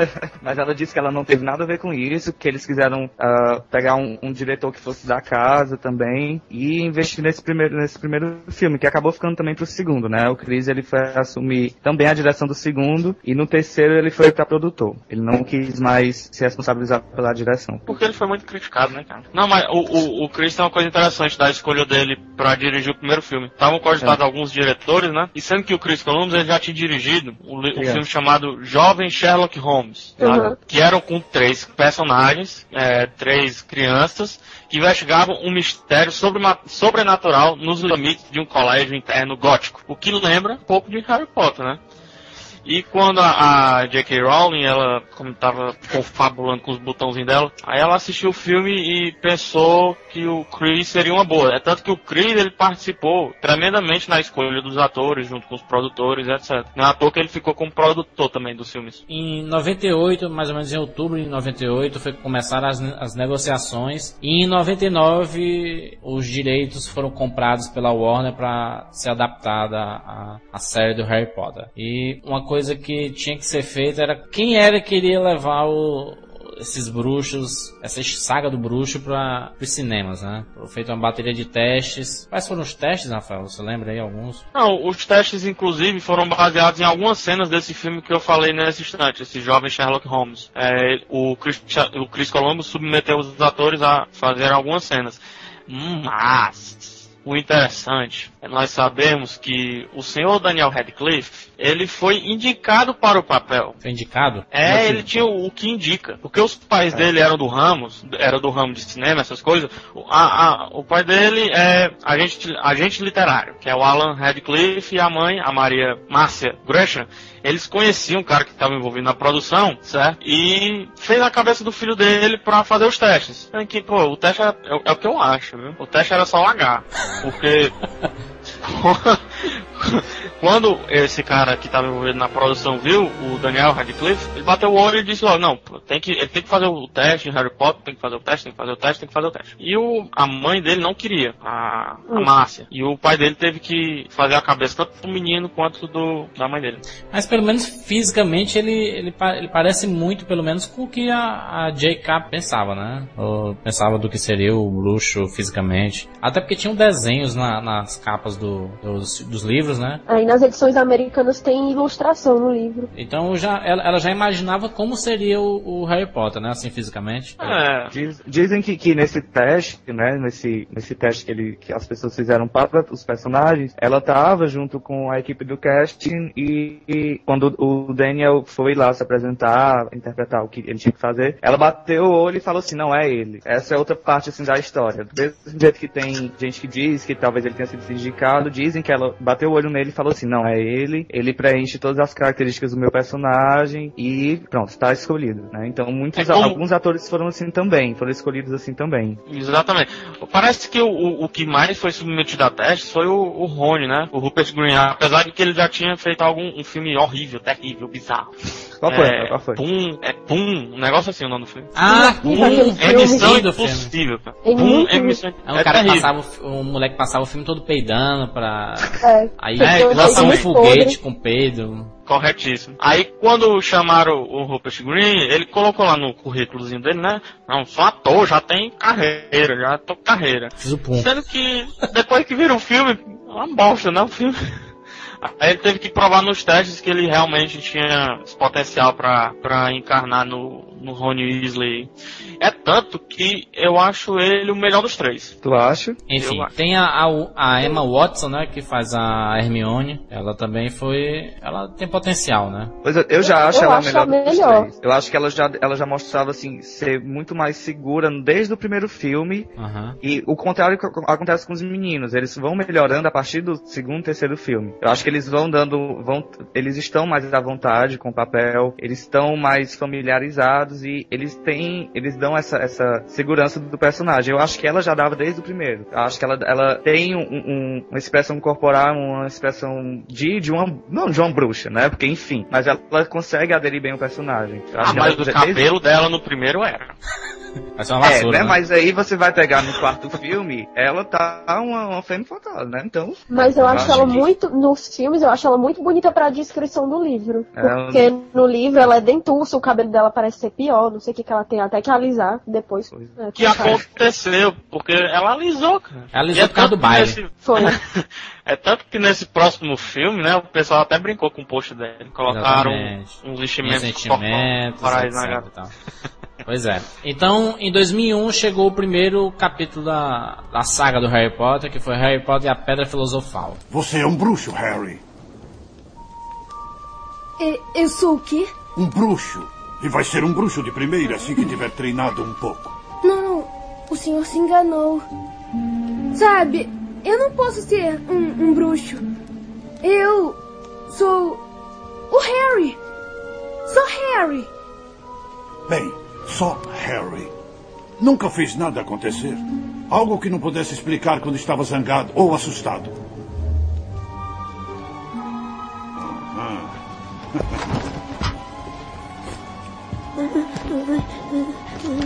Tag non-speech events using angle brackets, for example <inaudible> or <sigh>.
<laughs> mas ela disse que ela não teve nada a ver com isso, que eles quiseram ah, pegar um, um diretor que fosse da casa também e investir nesse primeiro, nesse primeiro filme, que acabou ficando também pro segundo, né? O Chris ele foi assumir também a direção do segundo e no terceiro ele foi pra produtor. Ele não quis mais se responsabilizar pela direção. Porque ele foi muito criticado, né, cara? Não, mas o, o, o Chris tem uma coisa interessante da escolha dele pra dirigir o primeiro filme. Estavam cogitados alguns diretores, né? E sendo que o Chris Columbus ele já tinha dirigido o, o É. filme chamado Jovem Sherlock Holmes. Uhum. que eram com três personagens, é, três crianças, que investigavam um mistério sobrema- sobrenatural nos limites de um colégio interno gótico. O que lembra um pouco de Harry Potter, né? E quando a, a J.K. Rowling, ela, como tava confabulando com os botãozinhos dela, aí ela assistiu o filme e pensou que o Chris seria uma boa. É tanto que o Chris, ele participou tremendamente na escolha dos atores, junto com os produtores, etc. Não é à toa que ele ficou como produtor também dos filmes. Em 98, mais ou menos em outubro de 98, foi começaram as, as negociações. E em 99, os direitos foram comprados pela Warner para ser adaptada a, a série do Harry Potter. E uma coisa que tinha que ser feita era quem era que iria levar o, esses bruxos, essa saga do bruxo para os cinemas, né? Foi feita uma bateria de testes. Quais foram os testes, Rafael? Você lembra aí alguns? Não, os testes, inclusive, foram baseados em algumas cenas desse filme que eu falei nesse instante, esse jovem Sherlock Holmes. É, o, Chris, o Chris Columbus submeteu os atores a fazer algumas cenas. Mas o interessante é nós sabemos que o senhor Daniel Radcliffe, ele foi indicado para o papel. Foi indicado? É, Assim, ele tinha o, o que indica. Porque os pais dele eram do ramos, era do ramo de cinema, essas coisas. O, a- a- o pai dele é agente, agente literário, que é o Alan Radcliffe e a mãe, a Maria Márcia Gresham. Eles conheciam o cara que estava envolvido na produção, certo? E fez a cabeça do filho dele pra fazer os testes. É que, pô, o teste é, é- é o que eu acho, viu? O teste era só o H. Porque <laughs> <laughs> quando esse cara que estava envolvido na produção viu o Daniel Radcliffe, ele bateu o olho e disse logo, não, pô, tem que, ele tem que fazer o teste em Harry Potter, tem que fazer o teste, tem que fazer o teste, tem que fazer o teste. E o, a mãe dele não queria, a, a Márcia. E o pai dele teve que fazer a cabeça tanto do menino quanto do, da mãe dele. Mas pelo menos fisicamente ele, ele, ele parece muito, pelo menos, com o que a, a J.K. pensava, né? Ou pensava do que seria o bruxo fisicamente. Até porque tinham desenhos na- nas capas do- dos, dos livros, né? Aí nas edições americanas tem ilustração no livro. Então já, ela, ela já imaginava como seria o, o Harry Potter, né? Assim, fisicamente. É, Diz- dizem que, que nesse teste, né, nesse, nesse teste que, ele, que as pessoas fizeram para os personagens, ela tava junto com a equipe do casting e, e quando o Daniel foi lá se apresentar, interpretar o que ele tinha que fazer, ela bateu o olho e falou assim, não é ele. Essa é outra parte assim da história. Do mesmo jeito que tem gente que diz que talvez ele tenha sido indicado, dizem que ela bateu o olho nele e falou assim, não é ele, ele preenche todas as características do meu personagem e pronto, está escolhido, né? Então muitos, É como- alguns atores foram assim também, foram escolhidos assim também. Exatamente. Parece que o, o, que mais foi submetido a teste foi o, o Rony, né? O Rupert Green. Apesar de que ele já tinha feito algum um filme horrível, terrível, bizarro. Qual foi? É, Qual foi? Pum, é Pum, um negócio assim o nome do filme. Ah, um, aquele É missão impossível, cara. É Pum muito é missão É um é cara que passava, um moleque que passava o filme todo peidando pra. É. Aí É, lança um foguete com peido. Corretíssimo. Aí quando chamaram o Rupert Green, ele colocou lá no currículozinho dele, né? Não, sou ator, já tem carreira, já tô com carreira. Fiz o pum. Sendo que depois que vira o filme, é uma bosta, né? O filme. Aí ele teve que provar nos testes que ele realmente tinha esse potencial pra, pra encarnar no, no Ron Weasley. É tanto que eu acho ele o melhor dos três. Tu acha? Enfim, Eu tem a, a, a Emma Watson, né, que faz a Hermione. Ela também foi. Ela tem potencial, né? Pois eu, eu já acho Eu ela acho a a melhor, dos melhor. três. Eu acho que ela já, ela já mostrava, assim, ser muito mais segura desde o primeiro filme. Aham. E o contrário que acontece com os meninos. Eles vão melhorando a partir do segundo, terceiro filme. Eu acho que eles vão dando, vão, eles estão mais à vontade com o papel, eles estão mais familiarizados e eles têm, eles dão essa, essa segurança do personagem. Eu acho que ela já dava desde o primeiro. Eu acho que ela, ela tem um- um- uma expressão corporal, uma expressão de, de uma, não de uma bruxa, né? Porque enfim, mas ela, ela consegue aderir bem ao personagem. Eu acho Ah, mas ela o desde- cabelo dela no primeiro era. Vai ser uma é, vassoura. né? né? Mas aí você vai pegar no quarto filme, ela tá uma, uma femme fatale, né? Então, Mas eu acho acho ela que- muito, filmes, eu acho ela muito bonita pra descrição do livro. Ela- Porque no livro ela é dentuça, o cabelo dela parece ser pior, não sei o que, que ela tem até que alisar depois. Pois É, que aconteceu, porque ela alisou, cara. Ela alisou E é por causa do baile. Foi. <laughs> é tanto que nesse próximo filme, né, o pessoal até brincou com o post dele. Colocaram Exatamente. uns vestimentos Ressentimentos, corporais na gata. <laughs> Pois é. Então, em 2001 chegou o primeiro capítulo da, da saga do Harry Potter, que foi Harry Potter e a Pedra Filosofal. Você é um bruxo, Harry. E- Eu sou o quê? Um bruxo. E vai ser um bruxo de primeira assim que tiver treinado um pouco. Não. O senhor se enganou. Sabe, eu não posso ser um, um bruxo. Eu sou o Harry. Sou Harry. Bem, só Harry. Nunca fez nada acontecer. Algo que não pudesse explicar quando estava zangado ou assustado.